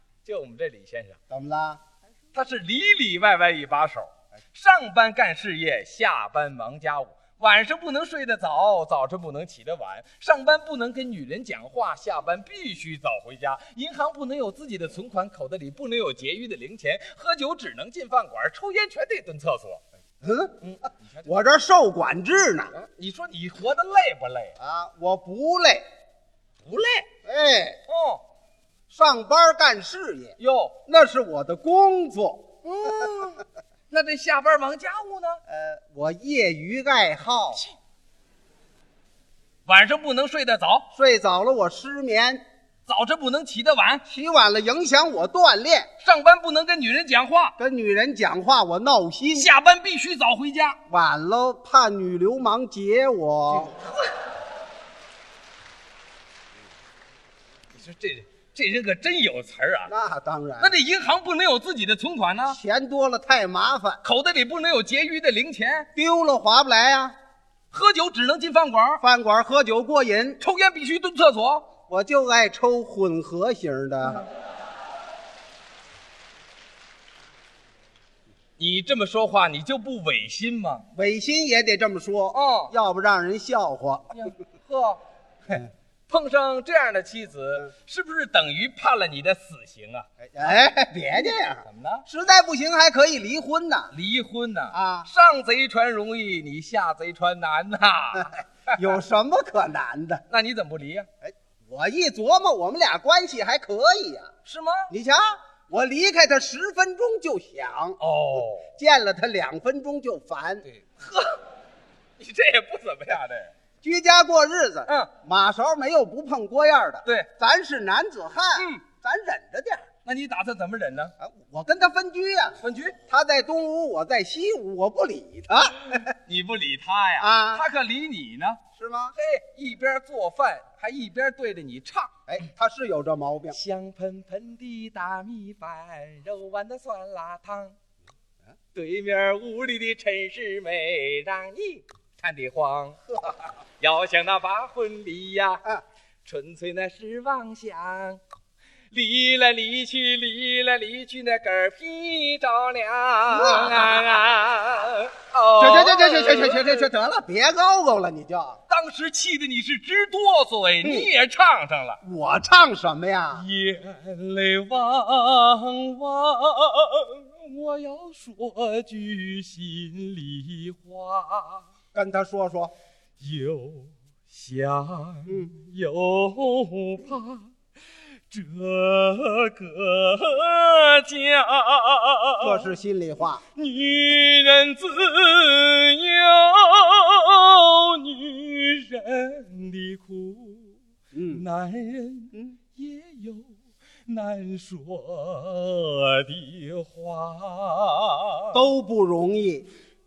就我们这李先生，怎么了？哎他是里里外外一把手，上班干事业，下班忙家务，晚上不能睡得早，早晨不能起得晚，上班不能跟女人讲话，下班必须早回家，银行不能有自己的存款，口袋里不能有结余的零钱，喝酒只能进饭馆，抽烟全得蹲厕所。嗯，嗯，你瞧这我这受管制呢。啊你说你活得累不累？啊，我不累，不累。哎，哦，上班干事业，哟，那是我的工作。嗯，那这下班忙家务呢？呃，我业余爱好，晚上不能睡得早，睡早了我失眠，早晨不能起得晚，起晚了影响我锻炼，上班不能跟女人讲话，跟女人讲话我闹心，下班必须早回家。晚了怕女流氓劫我。 你说这这人可真有词儿啊！那当然，那这银行不能有自己的存款呢、钱多了太麻烦，口袋里不能有结余的零钱，丢了划不来呀、喝酒只能进饭馆儿，饭馆喝酒过瘾，抽烟必须蹲厕所。我就爱抽混合型的。你这么说话，你就不违心吗？违心也得这么说，哦要不让人笑话。呀，呵，嘿碰上这样的妻嗯子，是不是等于判了你的死刑啊？哎，别介呀、怎么了？实在不行还可以离婚呢。 离婚呐、啊上贼船容易，你下贼船难呐、 有什么可难的？那你怎么不离呀、哎，我一琢磨，我们俩关系还可以呀、是吗？你瞧，我离开他十分钟就想，哦，见了他两分钟就烦。对，呵， 你这也不怎么样的。居家过日子，嗯，马勺没有不碰锅样的。对，咱是男子汉，嗯，咱忍着点儿那你打算怎么忍呢？啊。我跟他分居呀、分居？他在东屋，我在西屋，我不理他，你不理他呀？啊他可理你呢。 是吗？嘿，一边做饭还一边对着你唱。哎，他是有这毛病。香喷喷的大米饭，肉丸的酸辣汤。对面屋里的陈世美让你 看得慌。遥想那八婚离呀、啊纯粹那是妄想。离来离去，离来离去，那嗝屁着凉啊！ 哦去去去去去去去去去，得了，别高高了，你就当时气的你是直哆嗦哎，你也唱上了。我唱什么呀？眼泪汪汪，我要说句心里话，跟他说说，又想嗯又怕这个家，这是心里话。女人自有女人的苦。嗯，男人嗯也有难说的话。都不容易。